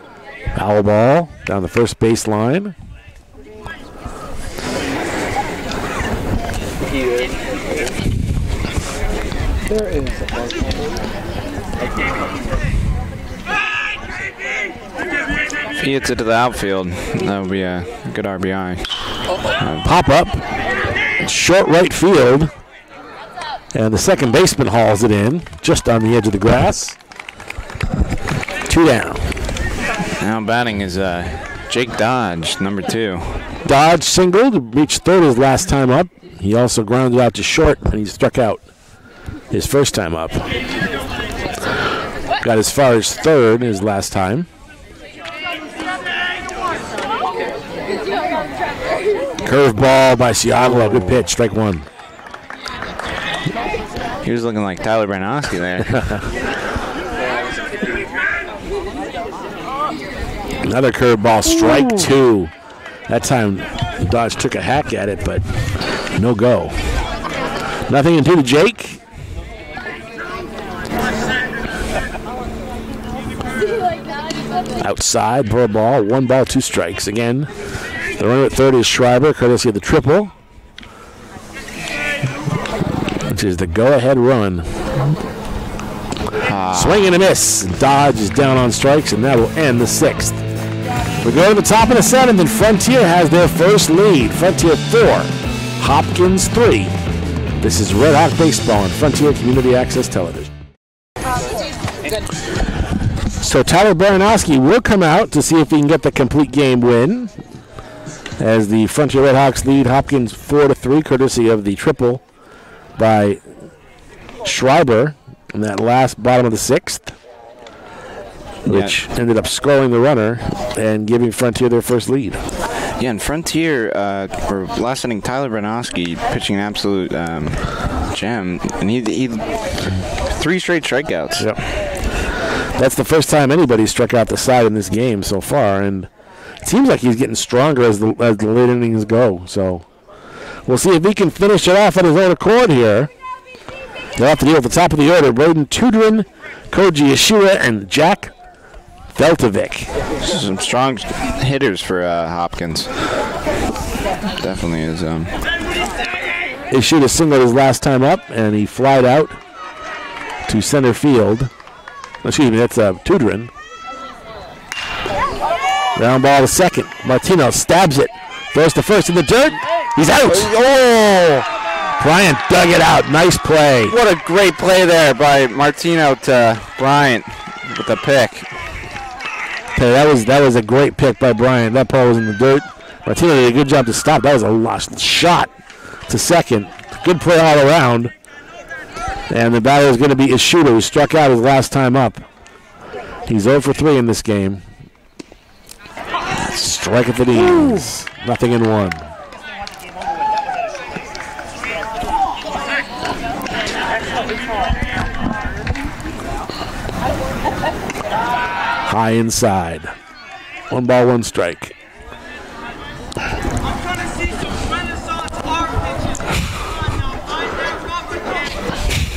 Foul ball down the first base line. There is If he hits it to the outfield, that would be a good RBI. Pop up, short right field. And the second baseman hauls it in just on the edge of the grass. Two down. Now batting is uh, Jake Dodge, number two. Dodge singled, reached third his last time up. He also grounded out to short, and he struck out his first time up. Got as far as third his last time. Curveball by Siaglo. Good pitch. Strike one. He was looking like Tyler Baranowski there. Another curveball. Strike two. That time Dodge took a hack at it, but no go. Nothing into Jake. Outside, for a ball, one ball, two strikes. Again, the runner at third is Schreiber, courtesy of the triple, which is the go-ahead run. Swing and a miss. Dodge is down on strikes, and that will end the sixth. We go to the top of the seventh, and Frontier has their first lead. Frontier four, Hopkins three. This is Red Hawk Baseball on Frontier Community Access Television. So Tyler Baranowski will come out to see if he can get the complete game win. As the Frontier Redhawks lead Hopkins four to three, courtesy of the triple by Schreiber in that last bottom of the sixth, which ended up scoring the runner and giving Frontier their first lead. Yeah, and Frontier, uh, or last inning, Tyler Baranowski pitching an absolute um, gem, and he, he three straight strikeouts. Yep. That's the first time anybody struck out the side in this game so far, and it seems like he's getting stronger as the as the late innings go. So we'll see if he can finish it off on his own accord here. They'll have to deal with the top of the order: Braden Tudrin, Koji Ishuda, and Jack Feltovic. Some strong hitters for uh, Hopkins. Definitely is. Um, Ishuda singled his last time up, and he flied out to center field. Excuse me, that's uh, Tudrin. Round ball to second. Martino stabs it. Throws to first in the dirt. He's out. Oh! Bryant dug it out. Nice play. what a great play there by Martino to Bryant with the pick. Okay, that was that was a great pick by Bryant. That ball was in the dirt. Martino did a good job to stop. That was a lost shot to second. Good play all around. And the batter is going to be Ishuda, who struck out his last time up. He's 0 for 3 in this game. Strike at the knees. Nothing in one. High inside. One ball, one strike.